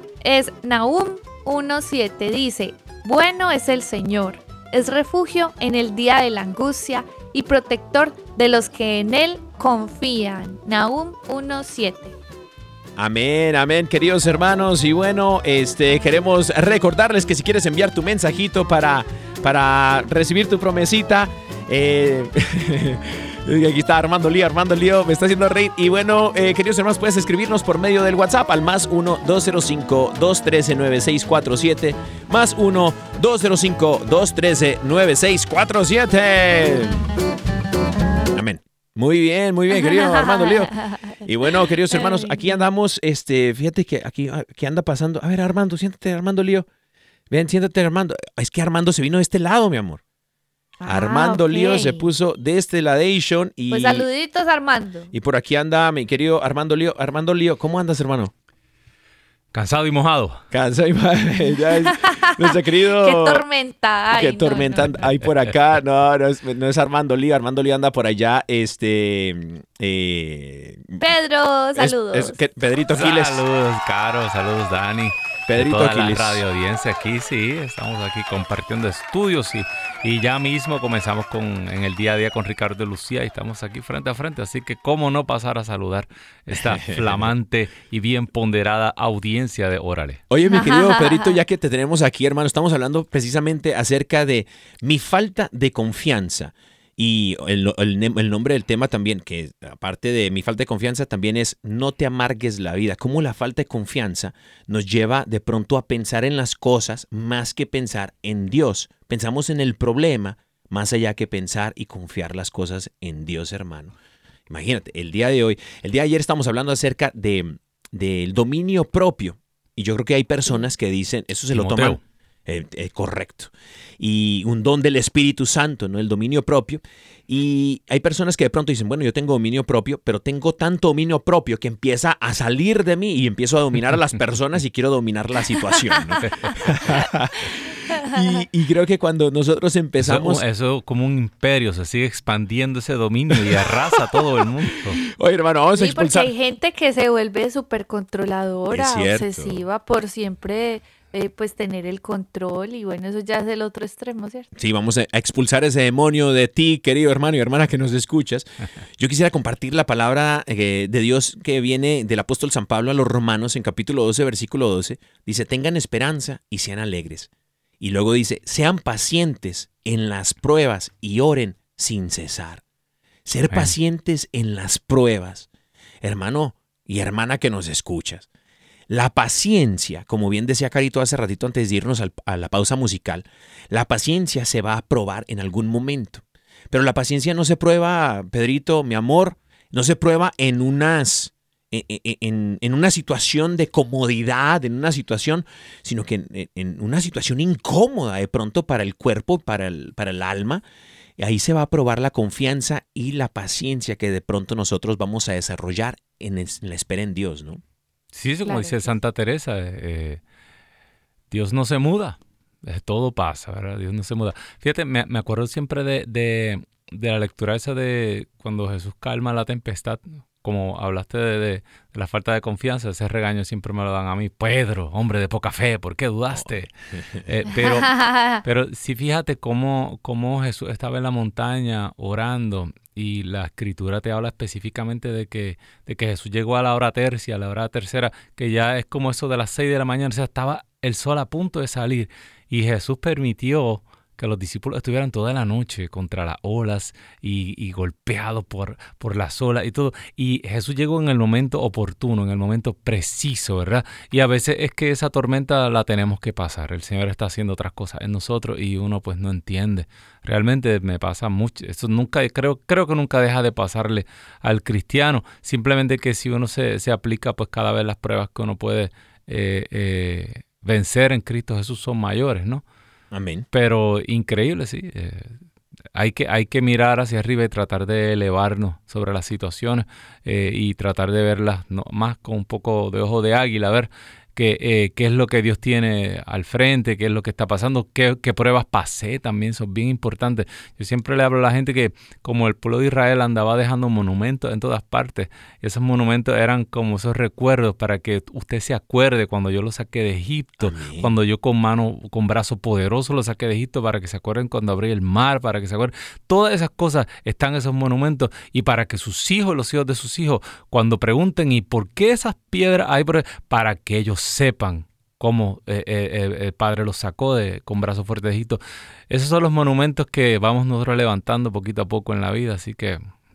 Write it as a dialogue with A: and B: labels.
A: Es Nahum 1.7, dice, bueno es el Señor, es refugio en el día de la angustia y protector de los que en Él confían. Nahum 1.7.
B: Amén, amén, queridos hermanos. Y bueno, este queremos recordarles que si quieres enviar tu mensajito para, para recibir tu promesita, eh, aquí está Armando Lío, Armando Lío, me está haciendo reír. Y bueno, eh, queridos hermanos, puedes escribirnos por medio del WhatsApp al más 1-205-213-9647, más 1-205-213-9647. Amén. Muy bien, muy bien, querido Armando Lío. Y bueno, queridos hermanos, aquí andamos, este, fíjate que aquí, aquí anda pasando. A ver, Armando, siéntate, Armando Lío. Ven, siéntate, Armando. Es que Armando se vino de este lado, mi amor.
A: Ah,
B: Armando
A: ok.
B: Lío se puso de este ladation y,
A: Pues saluditos Armando.
B: y por aquí anda mi querido Armando Lío. Armando Lío, ¿cómo andas, hermano?
C: Cansado y mojado.
B: Cansa y madre, ya es nuestro querido.
A: Qué tormenta. Ay,
B: Qué
A: no,
B: tormenta
A: no, no.
B: hay por acá. No, no es, no es Armando Lío. Armando Lío anda por allá. Este. eh,
A: Pedro, saludos.
B: es que Pedrito Quiles.
C: Saludos, Caro. Saludos, Dani.
B: Pedrito
C: toda la
B: Aquiles.
C: radio audiencia aquí, sí. Estamos aquí compartiendo estudios y, y ya mismo comenzamos con, en el día a día con Ricardo Lucía y estamos aquí frente a frente. Así que, ¿cómo no pasar a saludar esta flamante y bien ponderada audiencia de Órale?
B: Oye, mi querido Pedrito, ya que te tenemos aquí, hermano, estamos hablando precisamente acerca de mi falta de confianza. Y el, el el nombre del tema también, que aparte de mi falta de confianza, también es no te amargues la vida. Cómo la falta de confianza nos lleva de pronto a pensar en las cosas más que pensar en Dios. Pensamos en el problema más allá que pensar y confiar las cosas en Dios, hermano. Imagínate, el día de hoy, el día de ayer estamos hablando acerca de, del dominio propio. Y yo creo que hay personas que dicen, eso se lo toman. Eh, eh, correcto. Y un don del Espíritu Santo, ¿no? El dominio propio. Y hay personas que de pronto dicen, bueno, yo tengo dominio propio, pero tengo tanto dominio propio que empieza a salir de mí y empiezo a dominar a las personas y quiero dominar la situación. ¿no? y, y creo que cuando nosotros empezamos...
C: Eso, eso como un imperio, se sigue expandiendo ese dominio y arrasa a todo el mundo.
B: Oye, hermano, vamos a
A: Sí, porque
B: expulsar...
A: hay gente que se vuelve súper controladora, obsesiva por siempre eh, pues tener el control y bueno, eso ya es el otro extremo, ¿cierto?
B: Sí, vamos a expulsar ese demonio de ti, querido hermano y hermana que nos escuchas. Yo quisiera compartir la palabra eh, de Dios que viene del apóstol San Pablo a los romanos en capítulo 12, versículo 12. Dice, tengan esperanza y sean alegres. Y luego dice, sean pacientes en las pruebas y oren sin cesar. Ser pacientes en las pruebas. Hermano y hermana que nos escuchas. La paciencia, como bien decía Carito hace ratito antes de irnos a la pausa musical, la paciencia se va a probar en algún momento. Pero la paciencia no se prueba, Pedrito, mi amor, no se prueba en unas en, en- en una situación de comodidad, en una situación, sino que en, una situación incómoda de pronto para el cuerpo, para el, para el alma. Ahí se va a probar la confianza y la paciencia que de pronto nosotros vamos a desarrollar en, es- en la espera en Dios, ¿no?
C: Sí, eso como
A: Claro
C: dice. Santa Teresa, eh, Dios no se muda. eh, todo pasa, ¿verdad? Dios no se muda. Fíjate, me, me acuerdo siempre de, de, de la lectura esa de cuando Jesús calma la tempestad, como hablaste de, de- de la falta de confianza, ese regaño siempre me lo dan a mí. Pedro, hombre de poca fe, ¿por qué dudaste? Eh, pero, pero sí fíjate cómo, cómo Jesús estaba en la montaña orando y la escritura te habla específicamente de que, de que Jesús llegó a la hora tercia, a la hora tercera, que ya es como eso de las seis de la mañana, o sea, estaba el sol a punto de salir y Jesús permitió que los discípulos estuvieran toda la noche contra las olas y, golpeados por, por las olas y todo. Y Jesús llegó en el momento oportuno, en el momento preciso, ¿verdad? Y a veces es que esa tormenta la tenemos que pasar. El Señor está haciendo otras cosas en nosotros y uno pues no entiende. Realmente me pasa mucho. Eso nunca, creo, creo que nunca deja de pasarle al cristiano. Simplemente que si uno se, se aplica, pues cada vez las pruebas que uno puede eh, eh, vencer en Cristo Jesús son mayores, ¿no? Pero increíble, sí. eh, hay, que, hay que mirar hacia arriba y tratar de elevarnos sobre las situaciones eh, y tratar de verlas más con un poco de ojo de águila, a ver qué, eh, qué es lo que Dios tiene al frente, qué es lo que está pasando, qué, qué pruebas pasé también, son bien importantes. Yo siempre le hablo a la gente que como el pueblo de Israel andaba dejando monumentos en todas partes, esos monumentos eran como esos recuerdos para que usted se acuerde cuando yo lo saqué de Egipto,
B: Amén.
C: cuando yo con mano, con brazo poderoso lo saqué de Egipto, para que se acuerden cuando abrí el mar, para que se acuerden. Todas esas cosas están en esos monumentos y para que sus hijos, los hijos de sus hijos, cuando pregunten, ¿y por qué esas piedras hay? por ahí?", Para que ellos sepan cómo eh, eh, el Padre los sacó de, con brazo fuerte de Egipto. Esos son los monumentos que vamos nosotros levantando poquito a poco en la vida, así que,